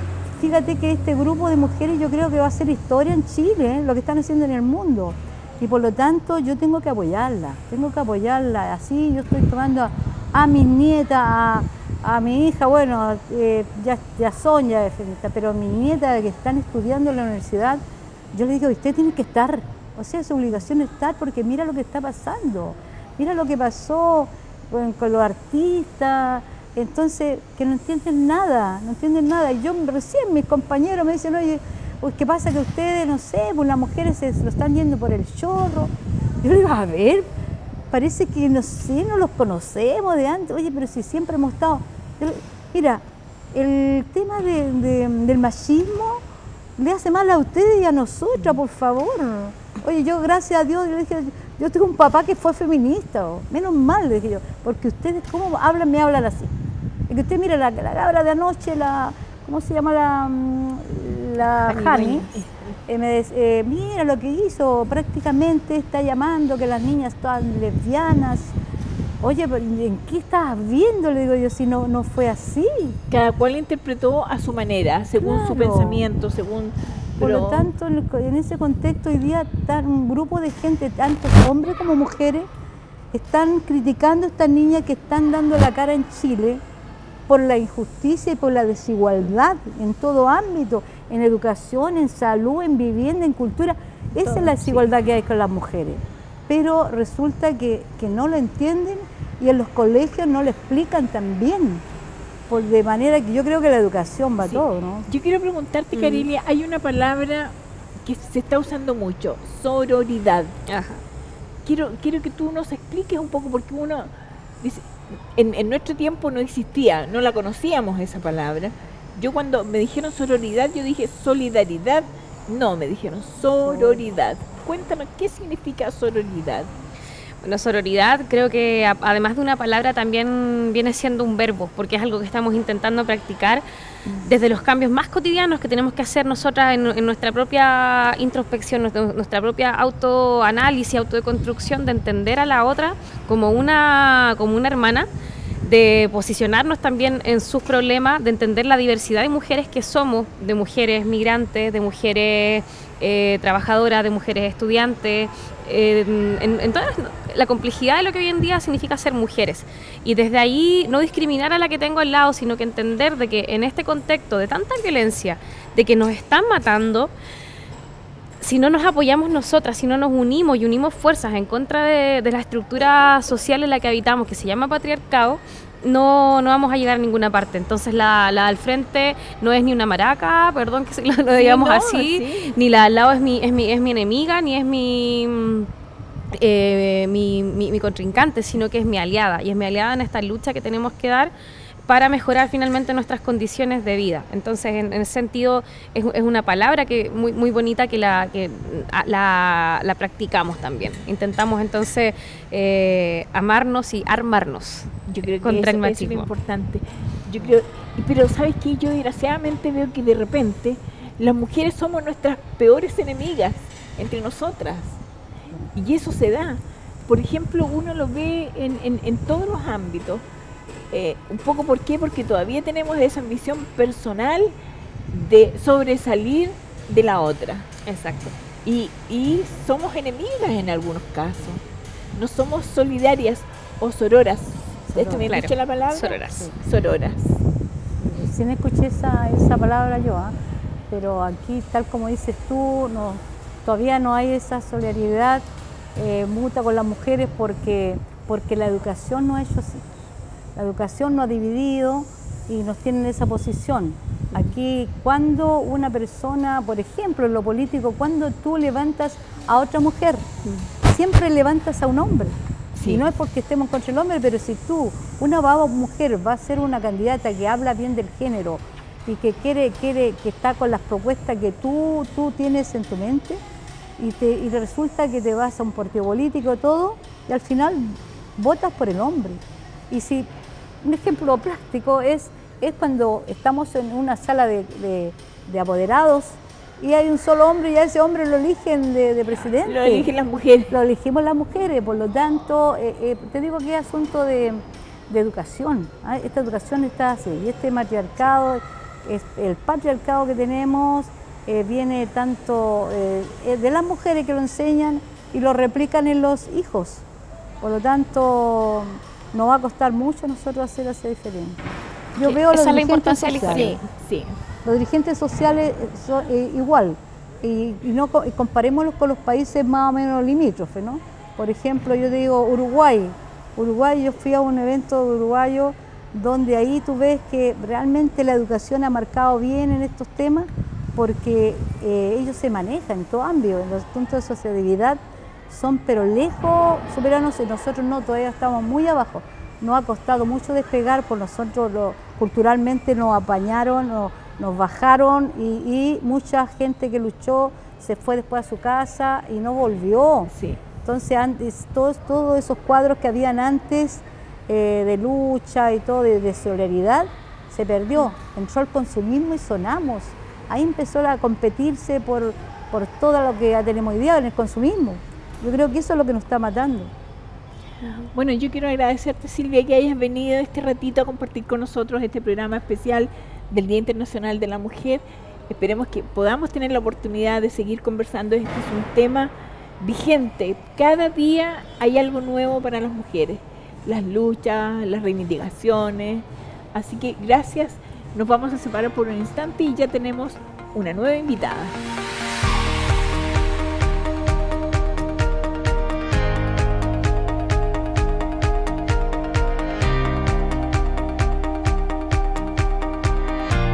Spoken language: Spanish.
fíjate que este grupo de mujeres yo creo que va a ser historia en Chile, ¿eh? lo que están haciendo en el mundo. Y por lo tanto yo tengo que apoyarla, tengo que apoyarla. Así yo estoy tomando a, mis nietas, a, mi hija, bueno, eh, ya, ya son ya feministas, pero a mi nieta que están estudiando en la universidad, yo le digo, usted tiene que estar, o sea, su obligación estar porque mira lo que está pasando, mira lo que pasó con los artistas, entonces que no entienden nada, no entienden nada. Y yo recién mis compañeros me dicen, oye, ¿qué pasa que ustedes, no sé, pues las mujeres se, lo están yendo por el chorro? Yo le digo, a ver, parece que no sé, no los conocemos de antes, oye, pero si siempre hemos estado. Mira, el tema del machismo le hace mal a ustedes y a nosotras, por favor. Oye, yo gracias a Dios, yo dije, yo tengo un papá que fue feminista, menos mal, le dije yo, porque ustedes, ¿cómo hablan? Me hablan así. Es que usted mira la, la cabra de anoche, la, ¿cómo se llama la, mm, la Hani? Eh, me eh, mira lo que hizo, prácticamente está llamando que las niñas están lesbianas. Oye, ¿en qué estás viendo? Le digo yo, si no, no fue así. Cada cual interpretó a su manera, según su pensamiento, según por lo tanto, en ese contexto hoy día está un grupo de gente, tanto hombres como mujeres, están criticando a estas niñas que están dando la cara en Chile por la injusticia y por la desigualdad en todo ámbito, en educación, en salud, en vivienda, en cultura. Esa es la desigualdad que hay con las mujeres. Pero resulta que, que no lo entienden y en los colegios no lo explican también de manera que yo creo que la educación va todo, ¿no? Yo quiero preguntarte, mm. Carilia, hay una palabra que se está usando mucho, sororidad. Quiero, quiero que tú nos expliques un poco, porque uno dice, en, en nuestro tiempo no existía, no la conocíamos esa palabra. Yo cuando me dijeron sororidad, yo dije solidaridad. No, me dijeron sororidad. Cuéntanos, ¿qué significa sororidad? La sororidad creo que además de una palabra también viene siendo un verbo, porque es algo que estamos intentando practicar desde los cambios más cotidianos que tenemos que hacer nosotras en, nuestra propia introspección, nuestra, propia autoanálisis, autodeconstrucción, de entender a la otra como una, como una hermana de posicionarnos también en sus problemas, de entender la diversidad de mujeres que somos, de mujeres migrantes, de mujeres eh, trabajadoras, de mujeres estudiantes, en, toda la complejidad de lo que hoy en día significa ser mujeres. Y desde ahí no discriminar a la que tengo al lado, sino que entender de que en este contexto de tanta violencia, de que nos están matando, si no nos apoyamos nosotras, si no nos unimos y unimos fuerzas en contra de, de la estructura social en la que habitamos, que se llama patriarcado, no, no vamos a llegar a ninguna parte. Entonces la, la al frente no es ni una maraca, perdón que lo, digamos así, ni la al lado es mi, es mi, es mi enemiga, ni es mi, eh, mi, mi, mi contrincante, sino que es mi aliada. Y es mi aliada en esta lucha que tenemos que dar para mejorar finalmente nuestras condiciones de vida. Entonces, en, ese sentido, es, una palabra que muy, muy bonita que, la, que la, la practicamos también. Intentamos entonces eh, amarnos y armarnos Yo creo que contra el machismo. es importante. Yo creo, pero ¿sabes qué? Yo desgraciadamente veo que de repente las mujeres somos nuestras peores enemigas entre nosotras. Y eso se da. Por ejemplo, uno lo ve en, en, en todos los ámbitos Eh, un poco por qué, porque todavía tenemos esa ambición personal de sobresalir de la otra. Exacto. Y, y somos enemigas en algunos casos. No somos solidarias o sororas. ¿Esto me Claro. dicho la palabra? Sororas. Sororas. Recién escuché esa, esa palabra yo, ¿ah? pero aquí, tal como dices tú, no, todavía no hay esa solidaridad eh, mutua con las mujeres porque, porque la educación no ha hecho así. La educación no ha dividido y nos tiene en esa posición. Aquí, cuando una persona, por ejemplo, en lo político, cuando tú levantas a otra mujer, siempre levantas a un hombre. Sí. Y no es porque estemos contra el hombre, pero si tú, una baba mujer, va a ser una candidata que habla bien del género y que quiere, quiere, que está con las propuestas que tú, tú tienes en tu mente, y, te, y resulta que te vas a un partido político, todo, y al final votas por el hombre. Y si un ejemplo práctico es, es cuando estamos en una sala de, de- de apoderados y hay un solo hombre y a ese hombre lo eligen de, de presidente Lo eligen las mujeres. lo elegimos las mujeres, por lo tanto, eh, eh, te digo que es asunto de, de educación. ¿ah? Esta educación está así, y este matriarcado, es el patriarcado que tenemos, eh, viene tanto de las mujeres que lo enseñan y lo replican en los hijos. Por lo tanto, nos va a costar mucho a nosotros hacer esa diferencia. Yo veo esa los es la dirigentes importancia sociales. Sí, sí. Los dirigentes sociales eh, son eh, igual, y, y no y comparémoslos con los países más o menos limítrofes, ¿no? Por ejemplo, yo te digo Uruguay. Uruguay, yo fui a un evento de uruguayo donde ahí tú ves que realmente la educación ha marcado bien en estos temas porque eh, ellos se manejan en todo ámbito, en los puntos de sociabilidad son pero lejos superanos y nosotros no, todavía estamos muy abajo. Nos ha costado mucho despegar, por nosotros lo- culturalmente nos apañaron, nos, nos bajaron y, y mucha gente que luchó se fue después a su casa y no volvió. Sí. Entonces, antes, todos, todos esos cuadros que habían antes eh, de lucha y todo, de, de solidaridad, se perdió. Entró el consumismo y sonamos. Ahí empezó a competirse por, por todo lo que ya tenemos hoy día en el consumismo. Yo creo que eso es lo que nos está matando. Bueno, yo quiero agradecerte, Silvia, que hayas venido este ratito a compartir con nosotros este programa especial del Día Internacional de la Mujer. Esperemos que podamos tener la oportunidad de seguir conversando. Este es un tema vigente. Cada día hay algo nuevo para las mujeres. Las luchas, las reivindicaciones. Así que gracias. Nos vamos a separar por un instante y ya tenemos una nueva invitada.